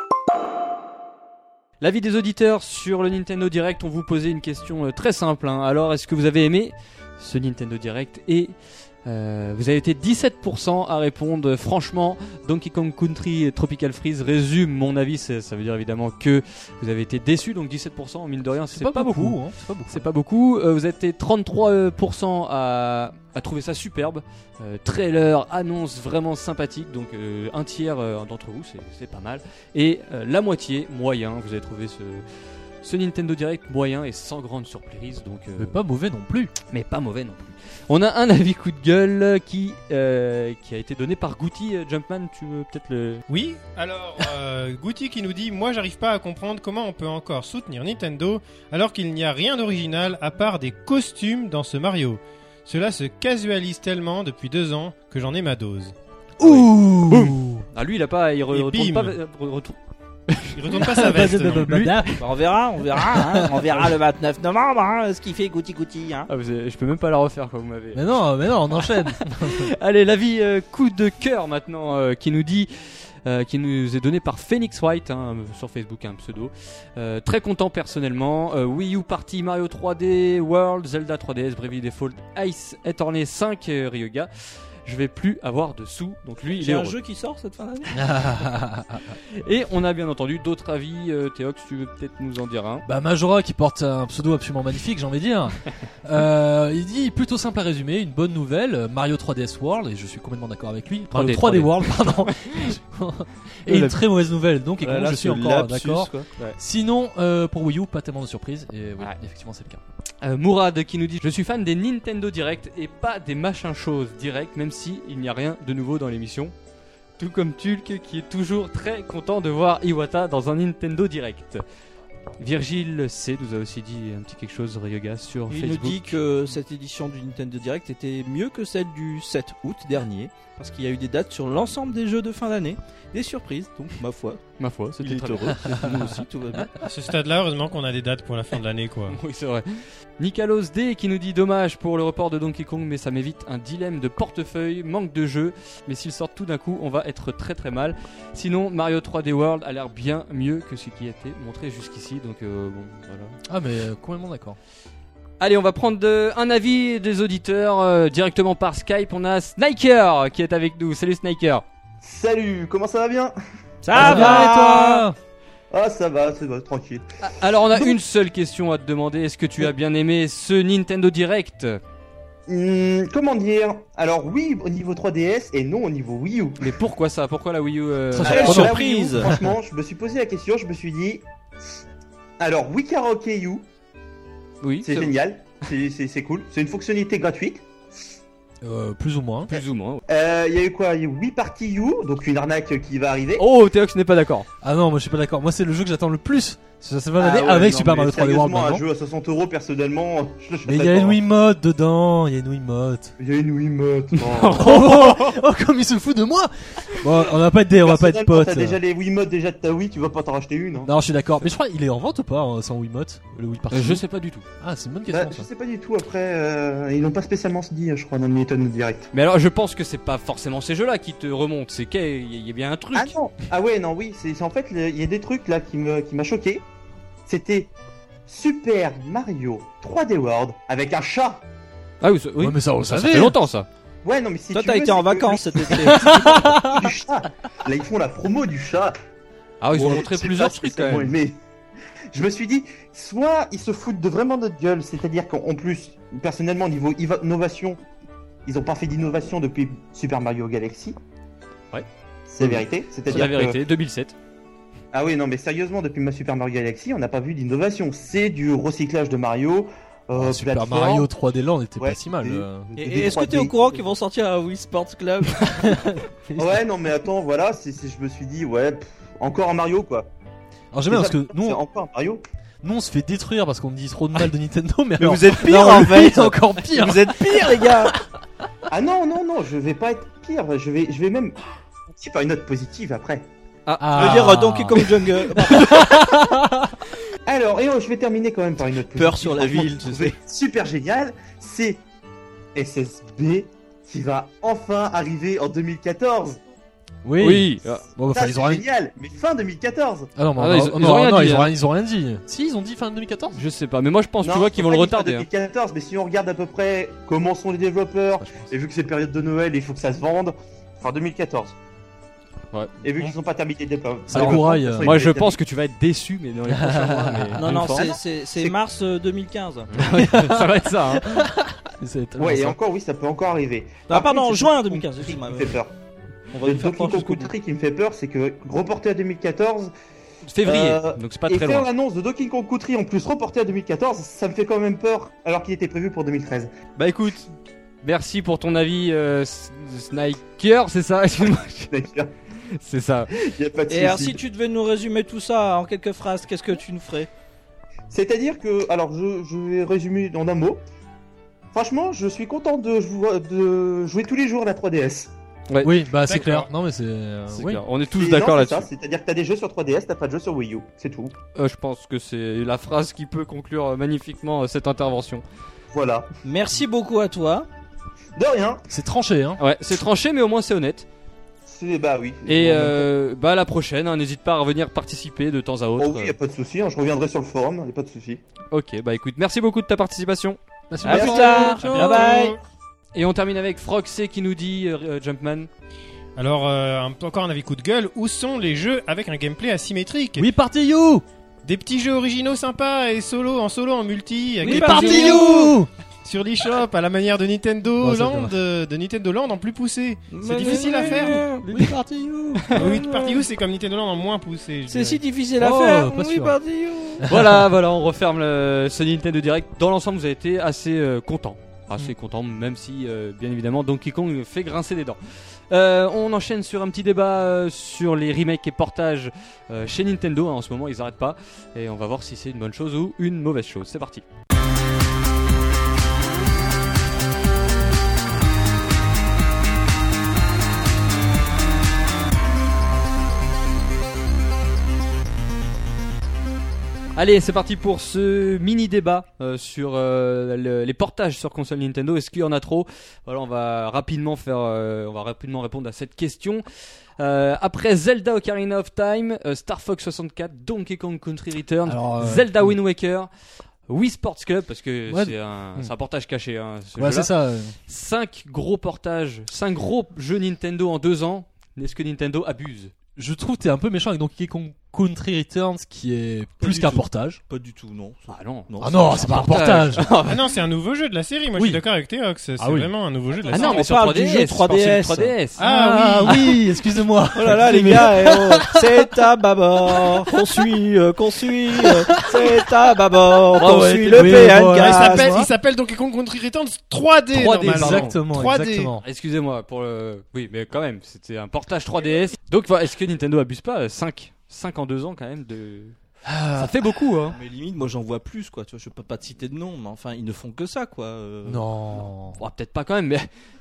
L'avis des auditeurs sur le Nintendo Direct, on vous posait une question euh, très simple. hein. Alors, est-ce que vous avez aimé ce Nintendo Direct et euh, vous avez été 17% à répondre euh, franchement. Donkey Kong Country Tropical Freeze résume mon avis. Ça, ça veut dire évidemment que vous avez été déçu. Donc 17%, mine de rien, c'est pas, beaucoup. hein, c'est pas beaucoup. C'est pas beaucoup. Euh, vous êtes 33% à, à trouver ça superbe. Euh, trailer, annonce vraiment sympathique. Donc euh, un tiers euh, d'entre vous, c'est- c'est pas mal. Et euh, la moitié, moyen. Vous avez trouvé ce, ce Nintendo Direct moyen et sans grande surprise. Donc, euh, Mais pas mauvais non plus. mais pas mauvais non plus. On a un avis coup de gueule qui, euh, qui a été donné par Goutti euh, Jumpman. Tu veux peut-être le. Oui, alors euh, Goutti qui nous dit Moi j'arrive pas à comprendre comment on peut encore soutenir Nintendo alors qu'il n'y a rien d'original à part des costumes dans ce Mario. Cela se casualise tellement depuis deux ans que j'en ai ma dose. Ouh Ah, lui, il a pas. Il re- Et retourne bim. pas. euh, re- retourne- Il retourne pas sa veste. non. Bah, on verra, on verra, hein. on verra le 29 novembre hein, ce qu'il fait Goutti Goutti. Hein. Ah, vous avez- je peux même pas la refaire, quoi. Vous m'avez. Mais non, mais non, on enchaîne. Allez, l'avis euh, coup de cœur maintenant euh, qui nous dit. euh, qui nous est donné par Phoenix White hein, euh, sur Facebook, un pseudo. Euh, très content personnellement. Euh, Wii U Party, Mario 3D, World, Zelda 3DS, Bravely Default, Ice, Attorney 5, euh, Ryoga. Je vais plus avoir de sous. Donc lui, il J'ai est un heureux. jeu qui sort cette fin d'année. Et on a bien entendu d'autres avis. Euh, Théox, tu veux peut-être nous en dire un Bah Majora qui porte un pseudo absolument magnifique, j'ai envie de dire. Euh, il dit plutôt simple à résumer, une bonne nouvelle, euh, Mario 3DS World, et je suis complètement d'accord avec lui. Mario 3D, 3D, World, pardon. et une très mauvaise nouvelle, donc et Là, là, je suis ce encore lapsus, d'accord. quoi. Sinon, euh, pour Wii U, pas tellement de surprises, et oui, Ouais. effectivement c'est le cas. Euh, Mourad qui nous dit Je suis fan des Nintendo Direct et pas des machins choses direct, même si il n'y a rien de nouveau dans l'émission. Tout comme Tulk qui est toujours très content de voir Iwata dans un Nintendo Direct. Virgile C nous a aussi dit un petit quelque chose, Ryoga, sur Il Facebook. nous dit que cette édition du Nintendo Direct était mieux que celle du 7 août dernier, parce qu'il y a eu des dates sur l'ensemble des jeux de fin d'année, des surprises, donc ma foi, Ma foi, il c'était est très bien. heureux, nous aussi, tout va bien. À ce stade-là, heureusement qu'on a des dates pour la fin de l'année quoi. Oui, c'est vrai. Nicalos D qui nous dit dommage pour le report de Donkey Kong, mais ça m'évite un dilemme de portefeuille, manque de jeu. Mais s'il sort tout d'un coup, on va être très très mal. Sinon, Mario 3D World a l'air bien mieux que ce qui a été montré jusqu'ici. Donc euh, bon, voilà. Ah mais euh, complètement d'accord. Allez, on va prendre de- un avis des auditeurs euh, directement par Skype. On a Sniker qui est avec nous. Salut Sniker. Salut, comment ça va bien Ça va toi Ah ça va, ça va, tranquille. Ah, Alors, on a une seule question à te demander. Est-ce que tu as bien aimé ce Nintendo Direct Hum, comment dire Alors oui au niveau 3DS et non au niveau Wii U. Mais pourquoi ça Pourquoi la Wii U euh, Très Alors, surprenant. la Wii U, Ah, Surprise. Franchement, je me suis posé la question, je me suis dit... Alors Wii Karaoke U, Oui, c'est génial, c'est- c'est c'est cool, c'est une fonctionnalité gratuite. Euh, Plus ou moins. Plus ou moins. ouais. Euh, Il y a eu quoi Il y a eu Wii Party U, donc une arnaque qui va arriver. Oh, Théox n'est pas d'accord. Ah non, moi je suis pas d'accord. Moi c'est le jeu que j'attends le plus sur cette fin Ah d'année ouais, avec non, Super mais Mario 3D World. sérieusement, un maintenant. jeu à 60 euros personnellement. je l'achèterais Mais il y a une pas. Wiimote dedans, il y a une Wiimote. Il y a une Wiimote. non. Oh, oh, oh, comme il se fout de moi Bon, on va pas être des, on va pas être Personnellement, potes. T'as déjà les Wiimote déjà de ta Wii, tu vas pas t'en racheter une. hein. Non, je suis d'accord. Mais je crois il est en vente ou pas euh, sans Wiimote le Wii Party Euh, je sais pas du tout. Ah, c'est une bonne Bah, question. je ça. sais pas du tout après, euh, ils n'ont pas spécialement se dit, je crois, dans le Nintendo Direct. Mais alors, je pense que c'est pas forcément ces jeux-là qui te remontent. C'est qu'il y a- y a bien un truc. Ah non Ah ouais, non, oui, c'est c'est en fait, le- il y a des trucs là qui me- qui m'a choqué. C'était Super Mario 3D World avec un chat Ah oui, ça- oui. Ouais, mais ça, on ça, ça savait. fait longtemps ça. Ouais, non, mais si Toi, tu t'as veux, été en c'est que vacances cet été. le- du chat. Là, ils font la promo du chat. Ah, ils ont Bon, montré j'ai plusieurs pas trucs quand spécialement même. aimé. Je me suis dit, soit ils se foutent de vraiment notre gueule, c'est-à-dire qu'en en plus, personnellement, au niveau iva- innovation, ils ont pas fait d'innovation depuis Super Mario Galaxy. Ouais. C'est la vérité. C'est C'est-à-dire la que- vérité, 2007. Ah oui, non, mais sérieusement, depuis ma Super Mario Galaxy, on n'a pas vu d'innovation. C'est du recyclage de Mario. Euh, Ah, Oh, Super plateforme. Mario 3D Land était Ouais, pas si mal. des- euh. des- Et, des et est-ce que 3D. t'es au courant qu'ils vont sortir à Wii Sports Club Ah Ouais, non, mais attends, voilà, c'est c'est- je me suis dit, ouais, pff, encore un Mario, quoi. Alors j'aime bien parce C'est ça, que nous, c'est on, encore un Mario. nous, on se fait détruire parce qu'on dit trop de mal de Nintendo, mais, alors, êtes non, lui, c'est encore pire. Vous êtes pire, les gars Ah non, non, non, je vais pas être pire. Je vais, je vais même. Si par une note positive après. Ah. Je veux Ah. dire, euh, Donkey Kong Jungle. Alors, et oh, je vais terminer quand même par une autre Peur positive, sur la franchement, ville, que tu je trouvais Super génial, c'est SSB qui va enfin arriver en 2014. Oui. Ah, Bon, bah, enfin, Ça, ils c'est ont rien. génial, mais fin 2014. Ah non, mais Ah on- non, ils- on- ils ont rien non, dit, ils ont hein. rien- ils ont rien dit. Si, ils ont dit fin 2014. Je sais pas, mais moi je pense, tu Non, vois, qu'ils faut vont le pas dire fin retarder. hein. 2014, mais si on regarde à peu près comment sont les développeurs, et vu que c'est période de Noël, il faut que ça se vende, enfin 2014. Ouais. Et vu qu'ils sont pas terminé de développer. Ça couraille, euh, Moi je pense que tu vas être déçu, mais dans les prochains mois. mais Non, d'une non, forme. c'est- c'est c'est C'est- mars euh, 2015. ça va être ça. hein. C'est tellement Ouais, et ça. encore, oui, ça peut encore arriver. Ah, Par pardon, contre, en c'est juin Donkey 2015, Kong qui excuse-moi. euh, me fait peur. On va Le lui faire croire Donkey Kong jusqu'au bout. Country qui me fait peur, c'est que reporté à 2014, Février, Euh, donc c'est pas et très faire loin. l'annonce de Donkey Kong Country en plus reporté à 2014, ça me fait quand même peur, alors qu'il était prévu pour 2013. Bah écoute, merci pour ton avis, euh, S- Sniker, c'est ça Excuse-moi, D'accord, C'est ça. Ah y a pas de Et alors, souci. si tu devais nous résumer tout ça en quelques phrases, qu'est-ce que tu nous ferais C'est-à-dire que, alors je, je vais résumer en un mot. Franchement, je suis content de, jou- de jouer tous les jours à la 3DS. Oui, bah c'est D'accord. clair. Non, mais c'est. euh, C'est oui. clair. On est Et tous non, d'accord c'est là-dessus. ça, C'est-à-dire que t'as des jeux sur 3DS, t'as pas de jeux sur Wii U, c'est tout. Euh, je pense que c'est la phrase qui peut conclure euh, magnifiquement euh, cette intervention. Voilà. Merci beaucoup à toi. De rien. C'est tranché, hein. Ouais, c'est tranché, mais au moins c'est honnête. C'est bah oui. Et Bon, euh, bah à la prochaine, hein, n'hésite pas à revenir participer de temps à Oh autre. euh, oui, y a pas de souci, hein, je reviendrai sur le forum, y a pas de souci. Ok, bah écoute, merci beaucoup de ta participation. Merci À beaucoup. plus tard. Bye bye. Et on termine avec Froxé qui nous dit euh, euh, Jumpman. Alors, euh, un- encore un avis coup de gueule. Où sont les jeux avec un gameplay asymétrique Oui, partez you. Des petits jeux originaux sympas et solo, en solo, en multi. à Oui, quelques bah, partez euros you. Sur l'eShop, à la manière de Nintendo Bon, ça, Land, euh, de Nintendo Land en plus poussé. Mais- difficile à faire. Oui, partez you. Oui, Party U, c'est comme Nintendo Land en moins poussé. je C'est dirais. si difficile à Oh, faire. pas Oui, sûr. parti. voilà, voilà, on referme le, ce Nintendo Direct. Dans l'ensemble, vous avez été assez euh, content. Mm. Assez content, même si, euh, bien évidemment, Donkey Kong fait grincer des dents. Euh, on enchaîne sur un petit débat euh, sur les remakes et portages euh, chez Nintendo. hein. en ce moment, ils n'arrêtent pas. Et on va voir si c'est une bonne chose ou une mauvaise chose. C'est parti. Allez, c'est parti pour ce mini débat euh, sur euh, le- les portages sur console Nintendo. Est-ce qu'il y en a trop Voilà, on va rapidement faire, euh, on va rapidement répondre à cette question. Euh, après Zelda Ocarina of Time, euh, Star Fox 64, Donkey Kong Country Return, Alors, euh, Zelda Wind Waker, Wii Sports Club parce que Ouais. c'est un, Hmm. c'est un portage caché. Hein, ce Ouais, jeu-là. c'est ça. euh. Cinq gros portages, cinq gros jeux Nintendo en deux ans. Est-ce que Nintendo abuse Je trouve que t'es un peu méchant avec Donkey Kong Country Returns qui est plus du qu'un tout. portage. Pas du tout, non. Ah non. Ah non, c'est pas un portage. Ah non, c'est un nouveau jeu de la série. Moi, je Oui. suis d'accord avec Théox. C'est Ah oui. vraiment un nouveau jeu de la Ah série. non, on mais sur parle 3DS, du jeu c'est 3DS. sur 3DS. Ah oui. oui, excusez-moi. Oh là là, les gars, eh, oh, c'est à bâbord qu'on suit, euh, qu'on suit, euh, c'est à bâbord qu'on Ah ouais, suit le oui, PNK. voilà. Ah, il s'appelle- moi. il s'appelle Donkey Kong Country Returns 3D, 3D, normalement. Exactement, 3D. exactement. Excusez-moi pour le. Oui, mais quand même, c'était un portage 3DS. Donc, voilà, est-ce que Nintendo abuse pas 5 5 en 2 ans, quand même, de. Ah. Ça fait beaucoup, hein. Mais limite, moi j'en vois plus, quoi. Tu vois, je peux pas te citer de nom, mais enfin, ils ne font que ça, quoi. euh. Non. Bon, oh, peut-être pas quand même, mais.